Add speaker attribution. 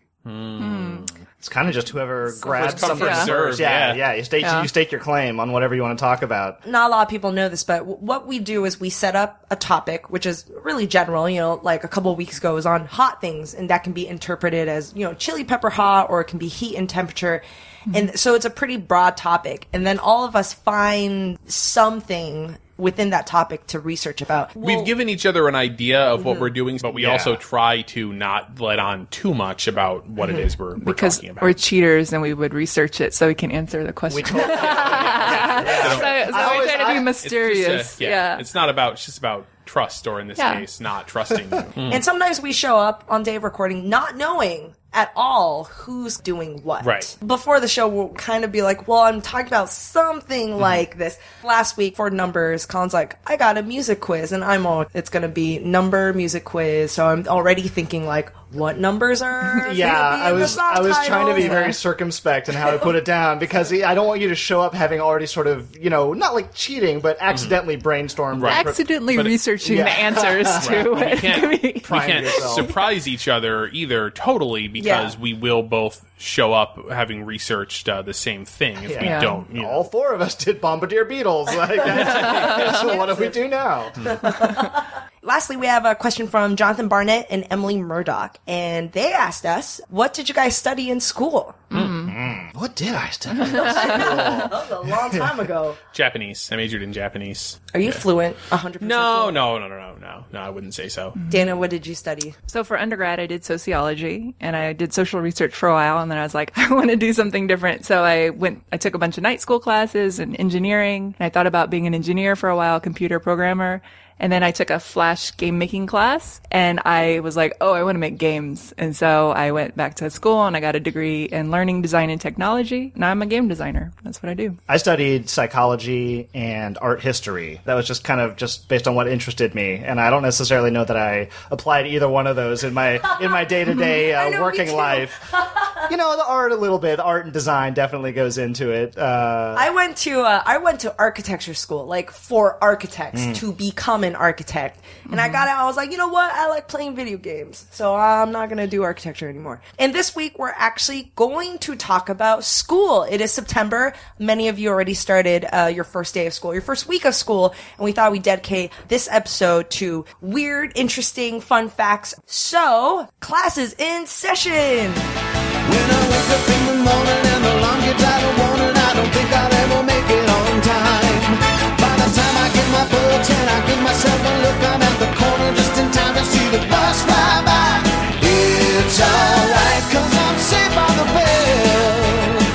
Speaker 1: it's kind of just whoever grabs
Speaker 2: come,
Speaker 1: something
Speaker 2: first served,
Speaker 1: first. Yeah,
Speaker 2: yeah.
Speaker 1: yeah. You stake you stake your claim on whatever you want to talk about.
Speaker 3: not a lot of people know this, but w- what we do is we set up a topic, which is really general. You know, like a couple of weeks ago was on hot things, and that can be interpreted as you know chili pepper hot, or it can be heat and temperature, and so it's a pretty broad topic. And then all of us find something within that topic to research about.
Speaker 2: We've given each other an idea of what
Speaker 4: mm-hmm.
Speaker 2: we're doing, but we also try to not let on too much about what it is we're, we're
Speaker 4: Mm-hmm. because
Speaker 2: talking about.
Speaker 4: we're cheaters and we would research it so we can answer the question. so
Speaker 1: totally-
Speaker 4: so we
Speaker 1: always-
Speaker 4: try to be
Speaker 1: I-
Speaker 2: It's just a-
Speaker 4: mysterious.
Speaker 2: uh, yeah,
Speaker 4: yeah.
Speaker 2: It's not about, it's just about trust, or in this
Speaker 4: Yeah.
Speaker 2: case, not trusting you.
Speaker 3: And sometimes we show up on day of recording not knowing at all who's doing what.
Speaker 2: Right.
Speaker 3: Before the show, we'll kind of be like, well, I'm talking about something
Speaker 1: Mm-hmm.
Speaker 3: like this. Last week for numbers, Colin's like, I got a music quiz, and I'm all, it's going to be number music quiz. So I'm already thinking, like, what numbers are?
Speaker 1: Yeah,
Speaker 3: gonna be
Speaker 1: I
Speaker 3: in the
Speaker 1: was I was trying to be
Speaker 3: subtitles?
Speaker 1: very circumspect in how to put it down because I don't want you to show up having already sort of you know not like cheating but accidentally brainstormed.
Speaker 2: Right.
Speaker 4: Accidentally
Speaker 2: But it-
Speaker 4: researching the answers to
Speaker 2: But we
Speaker 4: it.
Speaker 2: can't, we
Speaker 1: Prime
Speaker 2: can't
Speaker 1: yourself.
Speaker 2: surprise each other either totally because
Speaker 3: Yeah.
Speaker 2: we will both show up having researched uh, the same thing if
Speaker 1: Yeah.
Speaker 2: we don't. you know.
Speaker 1: All four of us did Bombardier Beatles. Like, that's- so what do we do now?
Speaker 3: Lastly, we have a question from Jonathan Barnett and Emily Murdoch, and they asked us, what did you guys study in school?
Speaker 1: What did I study?
Speaker 3: That was a long time ago.
Speaker 2: Japanese. I majored in Japanese.
Speaker 3: Are you fluent? 100%. fluent?
Speaker 2: No, no, no, no, no, no, no. I wouldn't say so.
Speaker 3: Dana, what did you study?
Speaker 4: So for undergrad, I did sociology and I did social research for a while. And then I was like, I want to do something different. So I went, I took a bunch of night school classes and engineering. And I thought about being an engineer for a while, computer programmer. And then I took a flash game making class and I was like, oh, I want to make games. And so I went back to school and I got a degree in learning design and technology. Now I'm a game designer. That's what I do.
Speaker 1: I studied psychology and art history. That was just kind of just based on what interested me, and I don't necessarily know that I applied either one of those in my in my day to day
Speaker 3: know, me
Speaker 1: working
Speaker 3: too.
Speaker 1: life. You know, the art a little bit. The art and design definitely goes into it. Uh,
Speaker 3: I went to uh, I went to architecture school, like for architects to become an architect. And I got out. I was like, you know what? I like playing video games, so I'm not going to do architecture anymore. And this week we're actually going to talk about school. It is September. Many of you already started uh, your first day of school, your first week of school, and we thought we'd dedicate this episode to weird, interesting, fun facts. So classes in session.
Speaker 5: When I wake up in the morning and the alarm gets out of warning, I don't think I'll ever make it on time. By the time I get my books and I give myself a look, I'm at the corner just in time to see the bus fly by. It's alright, cause I'm saved by the bell.